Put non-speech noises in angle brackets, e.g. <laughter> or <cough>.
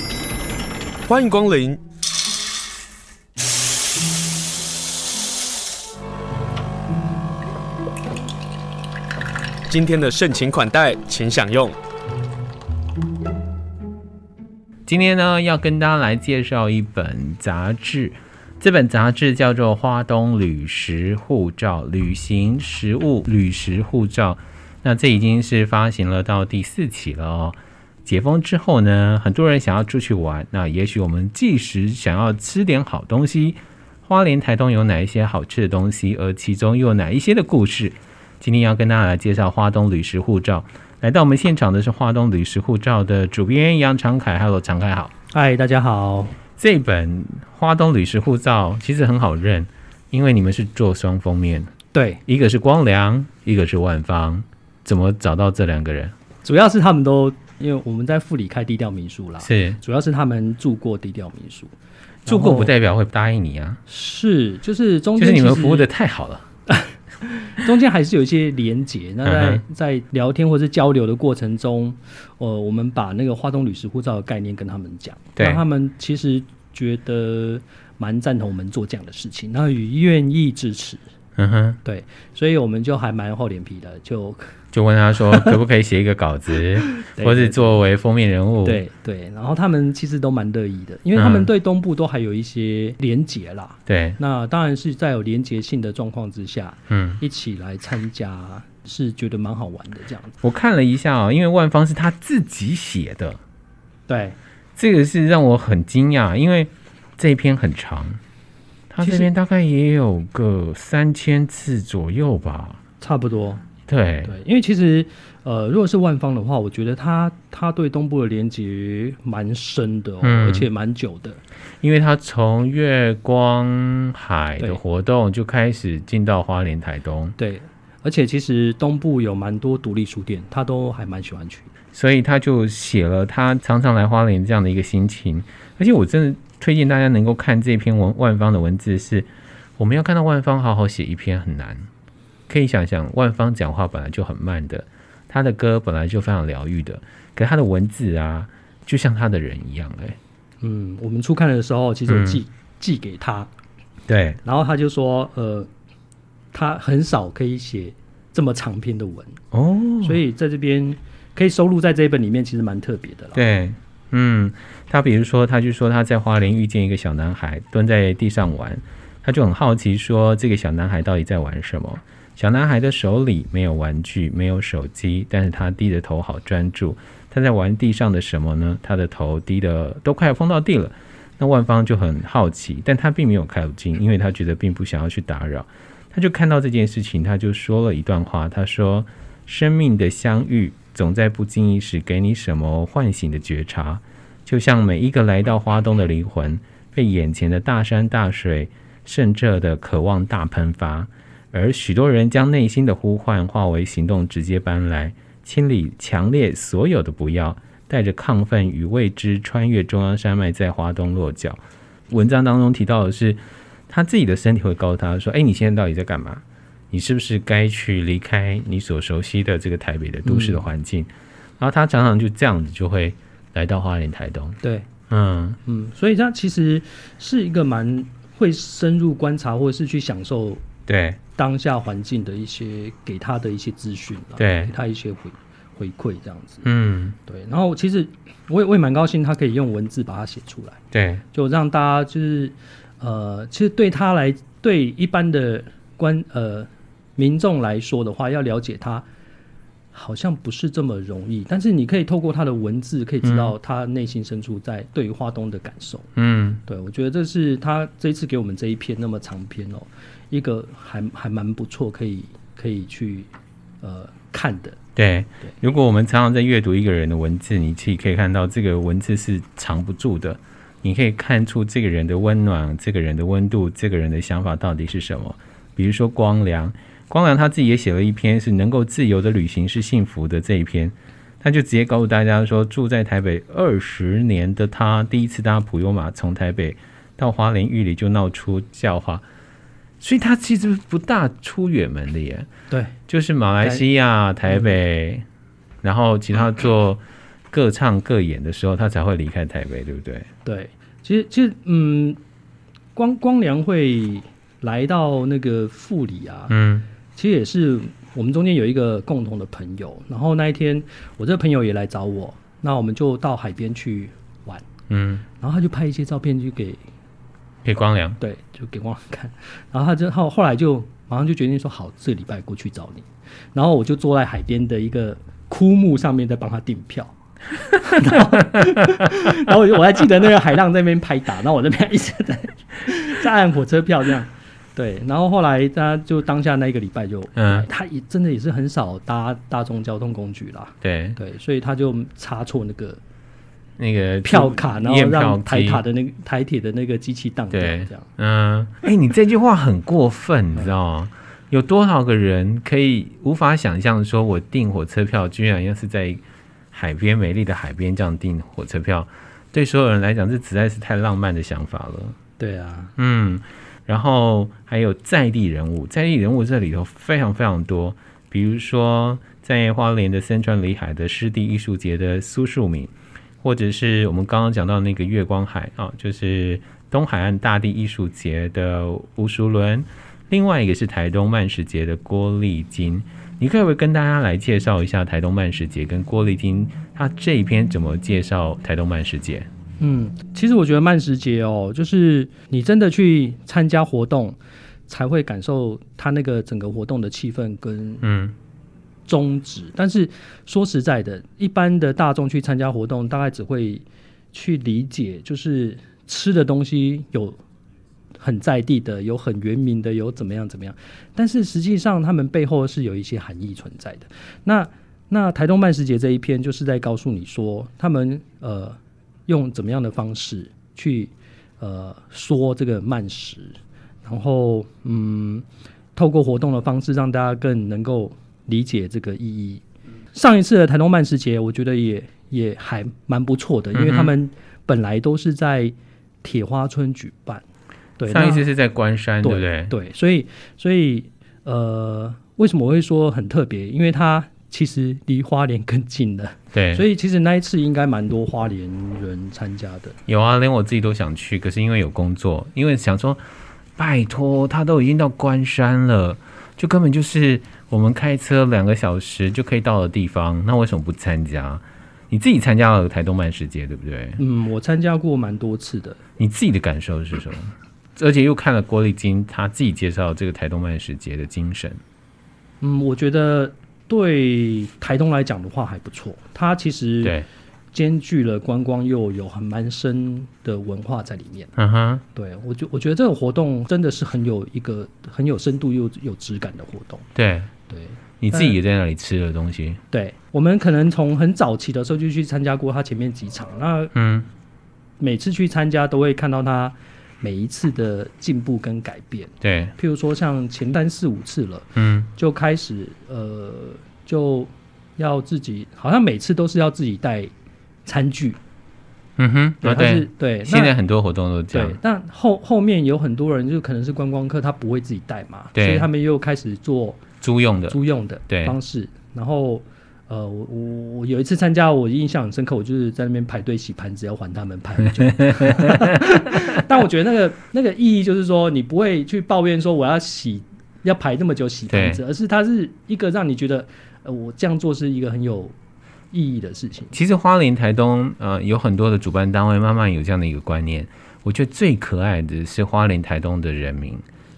欢迎光临，今天的盛情款待，请享用。今天呢，要跟大家来介绍一本杂志，这本杂志叫做《花东旅食护照》，旅行食物旅食护照。那这已经是发行了到第四期了哦。解封之后呢，很多人想要出去玩，那也许我们即使想要吃点好东西，花莲、台东有哪一些好吃的东西，而其中又有哪一些的故事？今天要跟大家来介绍花东旅食护照。来到我们现场的是花东旅食护照的主编杨长凯，Hello，长凯好。嗨，大家好，这本花东旅食护照其实很好认，因为你们是做双封面，对，一个是光良，一个是万芳，怎么找到这两个人？主要是他们都因为我们在富里开低调民宿啦，是主要是他们住过低调民宿，啊住过然后不代表会答应你啊，是就是中就间是你们其实服务的太好了。中间还是有一些连结。那在、嗯在聊天或是交流的过程中，呃，我们把那个花东旅食护照的概念跟他们讲，对让他们其实觉得蛮赞同我们做这样的事情，然后也愿意支持。嗯哼，对，所以我们就还蛮厚脸皮的，就就问他说可不可以写一个稿子， <laughs> 对或是作为封面人物。，对对，然后他们其实都蛮乐意的，因为他嗯们对东部都还有一些连结啦。对，那当然是在有连结性的状况之下，嗯，一起来参加是觉得蛮好玩的这样子。我看了一下哦，因为万芳是他自己写的，对，这个是让我很惊讶，因为这一篇很长，他其这实边大概也有个三千字左右吧。差不多。对，对，因为其实呃，如果是万方的话，我觉得他他对东部的连结蛮深的、哦，嗯而且蛮久的。因为他从月光海的对活动就开始进到花莲台东，对，而且其实东部有蛮多独立书店，他都还蛮喜欢去的。所以他就写了他常常来花莲这样的一个心情。而且我真的推荐大家能够看这篇文万方的文字是，我们要看到万方好好写一篇很难。可以想想，万方讲话本来就很慢的，他的歌本来就非常疗愈的，可是他的文字啊，就像他的人一样、欸，哎，嗯，我们初看的时候，其实我嗯寄、寄给他，对，然后他就说，呃，他很少可以写这么长篇的文，哦，所以在这边可以收录在这一本里面，其实蛮特别的啦。对，嗯，他比如说，他就说他在花莲遇见一个小男孩蹲在地上玩，他就很好奇说这个小男孩到底在玩什么。小男孩的手里没有玩具，没有手机，但是他低着头好专注。他在玩地上的什么呢？他的头低的都快要碰到地了。那万芳就很好奇，但他并没有靠近，因为他觉得并不想要去打扰。他就看到这件事情，他就说了一段话，他说：“生命的相遇，总在不经意时给你什么唤醒的觉察，就像每一个来到花东的灵魂，被眼前的大山大水甚至的渴望大喷发，而许多人将内心的呼唤化为行动，直接搬来，清理强烈所有的不要，带着亢奋与未知，穿越中央山脉，在花东落脚。文章当中提到的是，他自己的身体会告诉他说：“哎，你现在到底在干嘛？”你是不是该去离开你所熟悉的这个台北的都市的环境？然后他常常就这样子就会来到花莲台东，对，嗯，嗯，所以他其实是一个蛮会深入观察，或者是去享受对当下环境的一些给他的一些资讯啦，对给他一些回回馈这样子。嗯，对，然后其实我也我也蛮高兴，他可以用文字把它写出来。对，就让大家就是呃，其实对他来对一般的观呃民众来说的话，要了解他好像不是这么容易，但是你可以透过他的文字，可以知道他内心深处在对于花东的感受。嗯，对我觉得这是他这一次给我们这一篇那么长篇哦，一个还还蛮不错，可以可以去呃看的。对对。如果我们常常在阅读一个人的文字，你自己可以看到这个文字是藏不住的，你可以看出这个人的温暖、这个人的温度、这个人的想法到底是什么。比如说光良，光良他自己也写了一篇是能够自由的旅行是幸福的这一篇，他就直接告诉大家说，住在台北二十年的他，第一次搭普悠玛从台北到花莲玉里就闹出笑话，所以他其实不大出远门的耶，对，就是马来西亚、台嗯北，然后其他做各唱各演的时候，他才会离开台北，对不对？对，其实其实嗯，光光良会来到那个富里啊，嗯其实也是我们中间有一个共同的朋友，然后那一天我这个朋友也来找我，那我们就到海边去玩，嗯，然后他就拍一些照片就给给光良，对，就给光良看，然后他就后后来就马上就决定说好，这礼拜过去找你，然后我就坐在海边的一个枯木上面在帮他订票。然后，然后我还记得那个海浪在那边拍打，然后我这边一直在在按火车票这样，对。然后后来他就当下那一个礼拜就，嗯他也真的也是很少搭大众交通工具啦，对，对，所以他就插错那个那个票卡，然后嗯验票让台机卡的那个台铁的那个机器当掉，对这样。，嗯，哎、你这句话很过分，你知道吗？有多少个人可以无法想象，说我订火车票居然要是在海边美丽的海边这样订火车票，对所有人来讲，这实在是太浪漫的想法了。对啊，嗯，然后还有在地人物，在地人物这里头非常非常多，比如说在花莲的森川里海的湿地艺术节的苏树敏，或者是我们刚刚讲到那个月光海啊，就是东海岸大地艺术节的吴淑伦，另外一个是台东慢食节的郭丽金。你可不可以跟大家来介绍一下台东慢食节跟郭丽金他这一篇怎么介绍台东慢食节？嗯，其实我觉得慢时节哦，就是你真的去参加活动，才会感受它那个整个活动的气氛跟嗯宗旨。但是说实在的，一般的大众去参加活动，大概只会去理解，就是吃的东西有很在地的，有很原民的，有怎么样怎么样。但是实际上，他们背后是有一些含义存在的。那那台东慢食节这一篇，就是在告诉你说，他们呃用怎么样的方式去呃说这个慢食，然后嗯，透过活动的方式，让大家更能够理解这个意义。上一次的台东慢食节，我觉得也也还蛮不错的，因为嗯哼他们本来都是在铁花村举办，对，上一那次是在关山，对不对？对，所以所以呃，为什么我会说很特别？因为它其实离花莲更近的，对，所以其实那一次应该蛮多花莲人参加的。有啊，连我自己都想去，可是因为有工作，因为想说，拜托，他都已经到关山了，就根本就是我们开车两个小时就可以到的地方，那为什么不参加？你自己参加了台动漫世界，对不对？嗯，我参加过蛮多次的。你自己的感受是什么？而且又看了郭丽金他自己介绍这个台动漫世界的精神，嗯，我觉得对台东来讲的话还不错，它其实对，兼具了观光又有很蛮深的文化在里面。嗯哼，对我觉我觉得这个活动真的是很有一个很有深度又有质感的活动。对，对。你自己也在那里吃了东西，对，我们可能从很早期的时候就去参加过他前面几场，那嗯，每次去参加都会看到他每一次的进步跟改变。对，譬如说像前三四五次了，嗯，就开始呃就要自己，好像每次都是要自己带餐具，嗯哼，啊但是对，对，现在那很多活动都这对样，，但后后面有很多人就可能是观光客，他不会自己带嘛，对所以他们又开始做租用的，租用的对方式。然后，呃，我我我有一次参加，我印象很深刻，我就是在那边排队洗盘子，要还他们排很 <laughs> 久。 <laughs> 但我觉得那个那个意义就是说，你不会去抱怨说我要洗要排那么久洗盘子，而是它是一个让你觉得，呃，我这样做是一个很有意义的事情。其实花莲、台东，呃，有很多的主办单位慢慢有这样的一个观念。我觉得最可爱的是花莲、台东的人民，